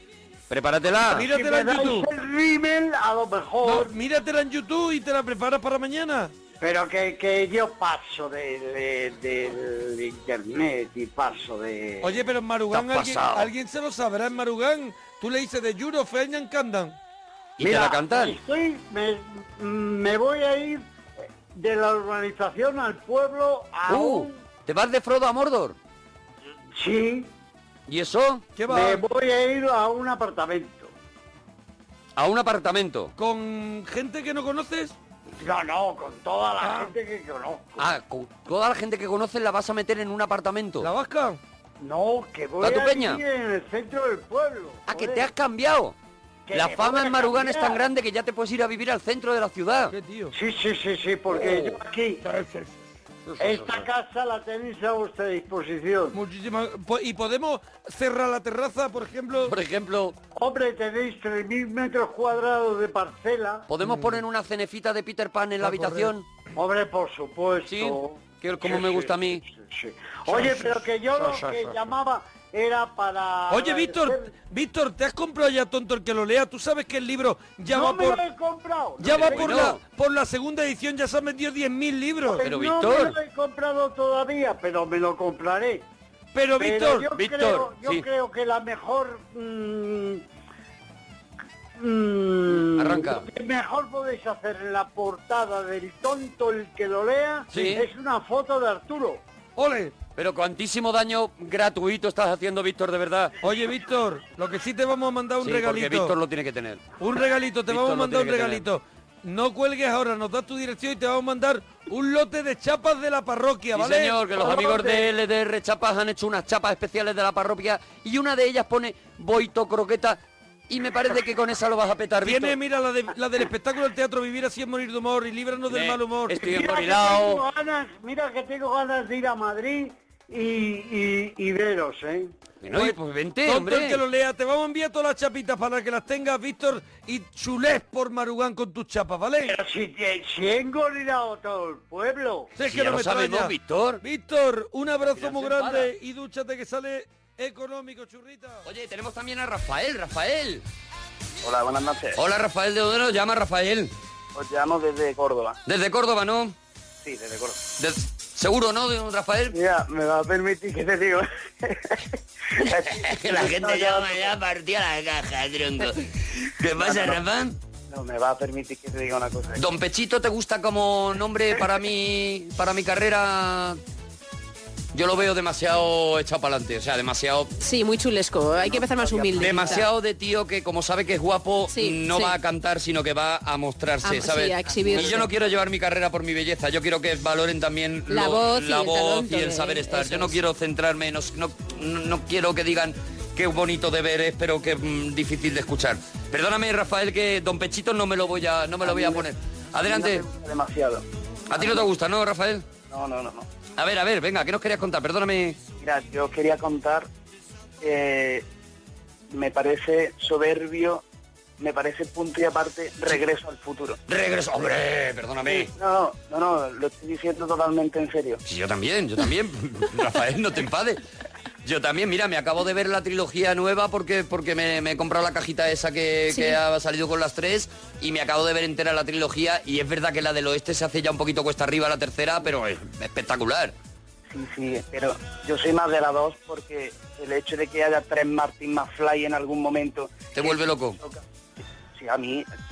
Prepáratela. Si Míratela me en dais YouTube. el rímel, a lo No, mejor. míratela en YouTube y te la preparas para mañana. Pero que, que yo paso de- de- del internet y paso de... Oye, pero en Marugán Te has alguien, pasado. alguien se lo sabrá en Marugán. Tú le dices de Juro, Final Countdown. Y te la cantan. Estoy, me, me voy a ir de la urbanización al pueblo a Uh, un... te vas de Frodo a Mordor. Sí, ¿Y eso? ¿Qué va? me voy a ir a un apartamento. A un apartamento. ¿Con gente que no conoces? No, no, con toda la gente que conozco. Ah, con toda la gente que conoces la vas a meter en un apartamento. ¿La vasca? No, que voy ¿Va tu a peña? ir en el centro del pueblo. Ah, que joder. te has cambiado. Que la me fama voy a en Marugán es tan cambiar. grande que ya te puedes ir a vivir al centro de la ciudad. ¿Qué tío? Oh. Sí, sí, sí, sí, porque yo aquí, esta casa la tenéis a vuestra disposición. Muchísimas... po- ¿Y podemos cerrar la terraza, por ejemplo? Por ejemplo, Hombre, tenéis 3.000 metros cuadrados de parcela. ¿podemos poner una cenefita de Peter Pan en la Va a correr. habitación? Hombre, por supuesto. Sí, que como me gusta a mí. sí, sí. Oye, pero que yo lo que llamaba era para... Oye, Víctor, agradecer- Víctor, ¿te has comprado ya tonto el que lo lea? Tú sabes que el libro ya No va me por... lo he comprado. Ya no va me- por no. la, por la segunda edición, ya se han vendido 10.000 libros. Pero, no Víctor. me lo he comprado todavía, pero me lo compraré. Pero Pero, Víctor, yo Víctor, creo, yo sí. creo que la mejor... mm, mm, Arranca. Lo que mejor podéis hacer en la portada del tonto el que lo lea Sí. es una foto de Arturo. ¡Ole! pero cuantísimo daño gratuito estás haciendo, Víctor, de verdad. Oye, Víctor, lo que sí te vamos a mandar un Sí, porque regalito. Víctor lo tiene que tener. Un regalito, te Víctor vamos a lo mandar un tiene que tener. regalito. No cuelgues ahora, nos das tu dirección y te vamos a mandar un lote de chapas de la parroquia, Sí, ¿vale? señor, que los amigos de LDR Chapas han hecho unas chapas especiales de la parroquia y una de ellas pone Boito Croqueta y me parece que con esa lo vas a petar, Tiene, Víctor. mira, la, de- la del espectáculo del teatro Vivir así es morir de humor y líbranos del Me- mal humor. estoy Mira que, Engorilao. tengo ganas, mira que tengo ganas de ir a Madrid y, y, y veros, ¿eh? Bueno, oye, pues vente, Tonto hombre. el que lo lea, te vamos a enviar todas las chapitas para que las tengas, Víctor, y chulés por Marugán con tus chapas, ¿vale? Pero si, te- si he engorilado todo el pueblo. Sé Sí, ya lo sabemos, extraña. Víctor. Víctor, un abrazo Mira, muy se grande enfada. y dúchate que sale económico, churrita. Oye, tenemos también a Rafael, Rafael. Hola, buenas noches. Hola, Rafael, ¿de dónde nos llama Rafael? Os llamo desde Córdoba. Desde Córdoba, ¿no? Sí, desde Córdoba. De- Seguro, ¿no, de- Rafael? Mira, me va a permitir que te digo. ya partió la caja, tronco. ¿Qué pasa, Rafa? No, me va a permitir que te diga una cosa. Don Pechito, ¿te gusta como nombre para mi, para mi carrera? Yo lo veo demasiado echado para adelante, o sea, demasiado... Sí, muy chulesco. Hay que empezar más humilde. Demasiado de tío que como sabe que es guapo Sí, no sí. va a cantar sino que va a mostrarse, A- ¿sabes? sí, a exhibirse. Y yo no quiero llevar mi carrera por mi belleza, yo quiero que valoren también La lo- voz y la el voz talento y el de- saber estar. eso Yo no es. quiero centrarme, no, no, no quiero que digan qué bonito de ver es, pero qué mm, difícil de escuchar. Perdóname, Rafael, que Don Pechito no me lo voy a, no me lo voy a poner. Adelante. No me gusta demasiado. A ti no te gusta, ¿no, Rafael? No, no, no, no. A ver, a ver, venga, ¿qué nos querías contar? Perdóname. Mira, yo quería contar. eh, me parece soberbio. Me parece punto y aparte regreso al futuro. Regreso, hombre, perdóname. No, no, no, no, lo estoy diciendo totalmente en serio. Sí, yo también, yo también. Rafael, no te enfades. Yo también, mira, me acabo de ver la trilogía nueva porque, porque me, me he comprado la cajita esa que, Sí. que ha salido con las tres y me acabo de ver entera la trilogía y es verdad que la del oeste se hace ya un poquito cuesta arriba la tercera, pero es espectacular. Sí, sí, pero yo soy más de la dos porque el hecho de que haya tres Martin McFly en algún momento... Te vuelve loco. Sí, a mí,